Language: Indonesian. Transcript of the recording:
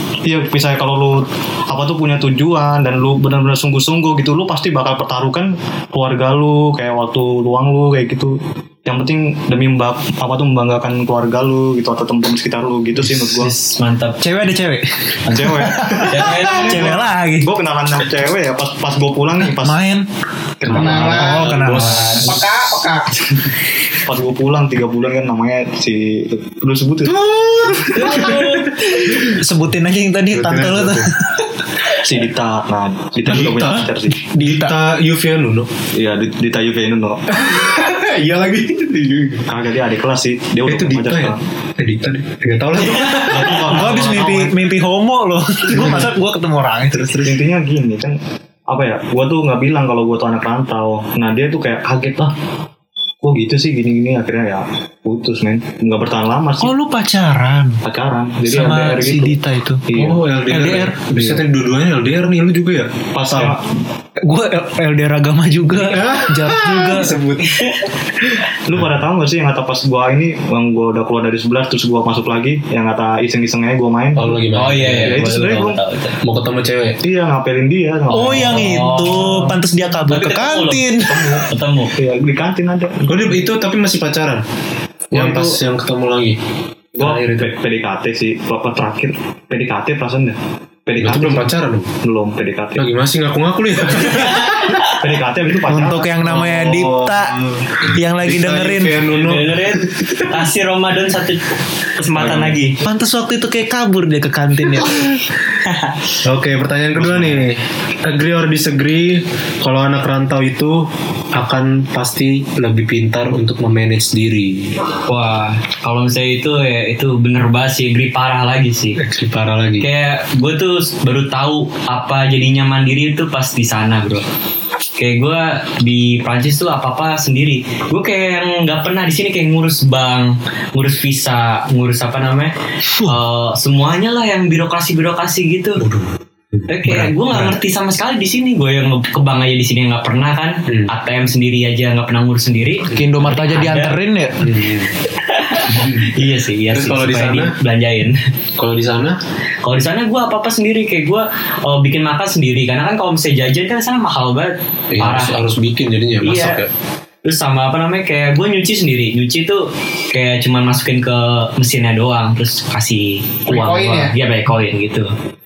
iya misalnya kalau lu apa tuh punya tujuan dan lu benar-benar sungguh-sungguh gitu lu pasti bakal pertaruhkan keluarga lu kayak waktu luang lu kayak gitu yang penting demi membak apa tuh membanggakan keluarga lu gitu atau teman-teman sekitar lu gitu sih menurut gue Yes, mantap. Cewek ada cewek. cewek Cewek lagi. gue kenalan sama cewek ya pas pas gue pulang nih pas Main. kenalan Oh, kenalan. Peka, peka. pas gue pulang tiga bulan kan namanya si lu sebut itu Sebutin aja yang tadi tante lo tuh. si Dita nah Dita juga punya pacar sih Dita. Dita Yuvian Nuno. iya Dit- Dita Yuvenuno Iya lagi. karena dia Ah, adik kelas sih dia Eh, udah Itu punya Dita pacar ya? sekarang Eh, Dita deh. Gak tau lah. Gue habis mimpi mimpi homo loh. gue masa gue ketemu orangnya terus. terus terus intinya gini kan apa ya gua tuh nggak bilang kalau gua tuh anak rantau nah dia tuh kayak kaget ah kok gitu sih gini gini akhirnya ya putus men nggak bertahan lama sih Oh lu pacaran pacaran jadi sama LDR si gitu Dita itu? Iya. Oh LDR. LDR. Bisa tadi dua-duanya LDR nih lu juga ya? pas Gue LDR agama juga, Iya. jarak juga. Sebut. lu pada tahu gak sih yang kata pas gua ini yang gua udah keluar dari 11 terus gua masuk lagi yang kata iseng-isengnya gua main Oh lu gimana? Oh iya iya. Ya, itu sebenarnya gua- Mau ketemu cewek. Iya ngapelin dia ngapelin. Oh yang itu, Oh. pantas dia kabur ke kantin. Ketemu, ketemu. Iya, di kantin ada Oh dia- itu tapi masih pacaran. Yang Yang pas itu- yang ketemu lagi. Gua Terakhir itu. P- PDKT sih Bapak terakhir PDKT perasaan dah PDKT Berarti belum pacaran dong. Belum PDKT Lagi masih ngaku-ngaku lu ya. PDKT abis itu pacaran Untuk yang Oh. namanya Dipta yang lagi Dita dengerin. Yuvian Nuno. Dengerin kasih Ramadan satu kesempatan lagi. Pantas waktu itu kayak kabur dia ke kantin ya. Oke, pertanyaan kedua nih. Agree or disagree kalau anak rantau itu akan pasti lebih pintar untuk memanage diri. Wah, kalau misalnya itu ya itu bener banget sih, agree parah lagi sih. Lebih parah lagi. Kayak gue tuh baru tahu apa jadinya mandiri itu pas di sana bro. Kayak gue di Prancis tuh apa apa sendiri. Gue kayak yang nggak pernah di sini kayak ngurus bank, ngurus visa, ngurus apa namanya, eh, semuanya lah yang birokrasi birokrasi gitu. Eh, kayak gue nggak ngerti sama sekali di sini. Gue yang ke bank aja di sini nggak pernah kan. Hmm. ATM sendiri aja nggak pernah ngurus sendiri. Ke Indomart aja dianterin ya. iya sih, iya Hmm. Terus sih. kalau di supaya sana? dibelanjain. Kalau di sana, Kalau di sana gue apa apa sendiri kayak gue eh, bikin makan sendiri karena kan kalau misalnya jajan kan di sana mahal banget ya parah. harus, harus bikin jadinya masak Iya. ya. Terus sama apa namanya kayak gue nyuci sendiri nyuci tuh kayak cuman masukin ke mesinnya doang terus kasih Pakai uang koin gua. ya? Iya pakai koin gitu.